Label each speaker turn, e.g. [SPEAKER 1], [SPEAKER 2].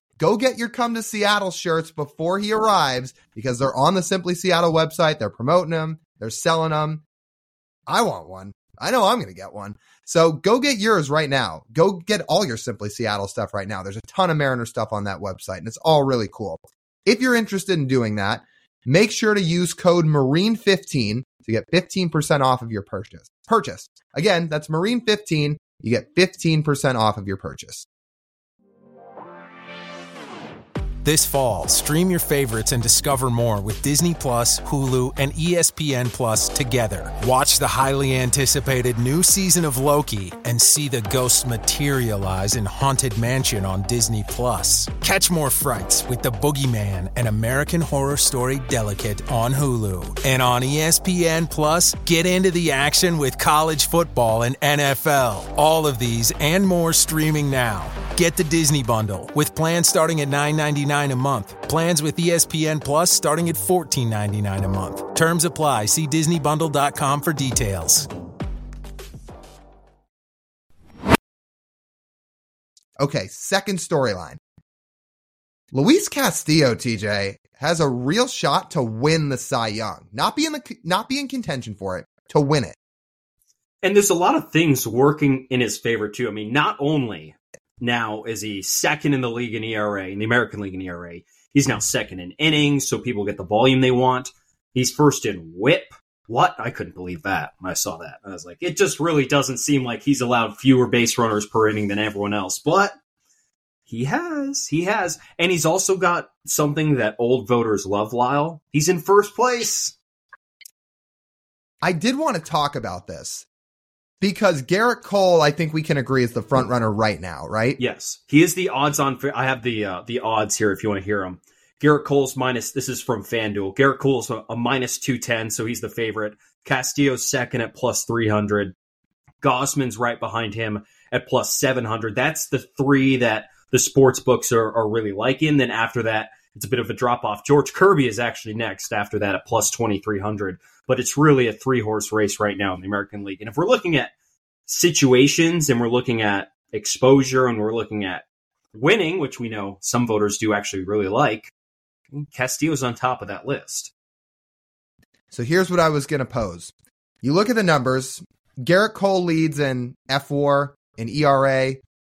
[SPEAKER 1] Go get your come to Seattle shirts before he arrives because they're on the Simply Seattle website. They're promoting them, they're selling them. I want one. I know I'm going to get one. So go get yours right now. Go get all your Simply Seattle stuff right now. There's a ton of Mariner stuff on that website and it's all really cool. If you're interested in doing that, make sure to use code Marine15 to get 15% off of your purchase. Purchase. Again, that's Marine15. You get 15% off of your purchase.
[SPEAKER 2] This fall, stream your favorites and discover more with Disney Plus, Hulu, and ESPN Plus together. Watch the highly anticipated new season of Loki and see the ghosts materialize in Haunted Mansion on Disney Plus. Catch more frights with The Boogeyman and American Horror Story Delicate on Hulu. And on ESPN Plus, get into the action with college football and NFL. All of these and more streaming now. Get the Disney Bundle with plans starting at $9.99 a month. Plans with ESPN Plus starting at $14.99 a month. Terms apply. See DisneyBundle.com for details.
[SPEAKER 1] Okay, second storyline. Luis Castillo, TJ, has a real shot to win the Cy Young. Not be in the not be in contention for it, to win it.
[SPEAKER 3] And there's a lot of things working in his favor too. I mean, not only now is he second in the league in ERA, in the American League in ERA. He's now second in innings, so people get the volume they want. He's first in whip. What? I couldn't believe that when I saw that. I was like, it just really doesn't seem like he's allowed fewer base runners per inning than everyone else. But he has. He has. And he's also got something that old voters love, Lyle. He's in first place.
[SPEAKER 1] I did want to talk about this because Gerrit Cole, I think we can agree is the front runner right now, right?
[SPEAKER 3] Yes, he is the odds on. I have the uh, the odds here if you want to hear them. Gerrit Cole's minus. This is from FanDuel. Gerrit Cole's a, a minus two ten, so he's the favorite. Castillo's second at plus three hundred. Gausman's right behind him at plus seven hundred. That's the three that the sports books are, are really liking. Then after that, it's a bit of a drop off. George Kirby is actually next after that at plus 2,300. But it's really a three horse race right now in the American League. And if we're looking at situations and we're looking at exposure and we're looking at winning, which we know some voters do actually really like, Castillo's on top of that list.
[SPEAKER 1] So here's what I was going to pose. You look at the numbers. Gerrit Cole leads in F4, in ERA,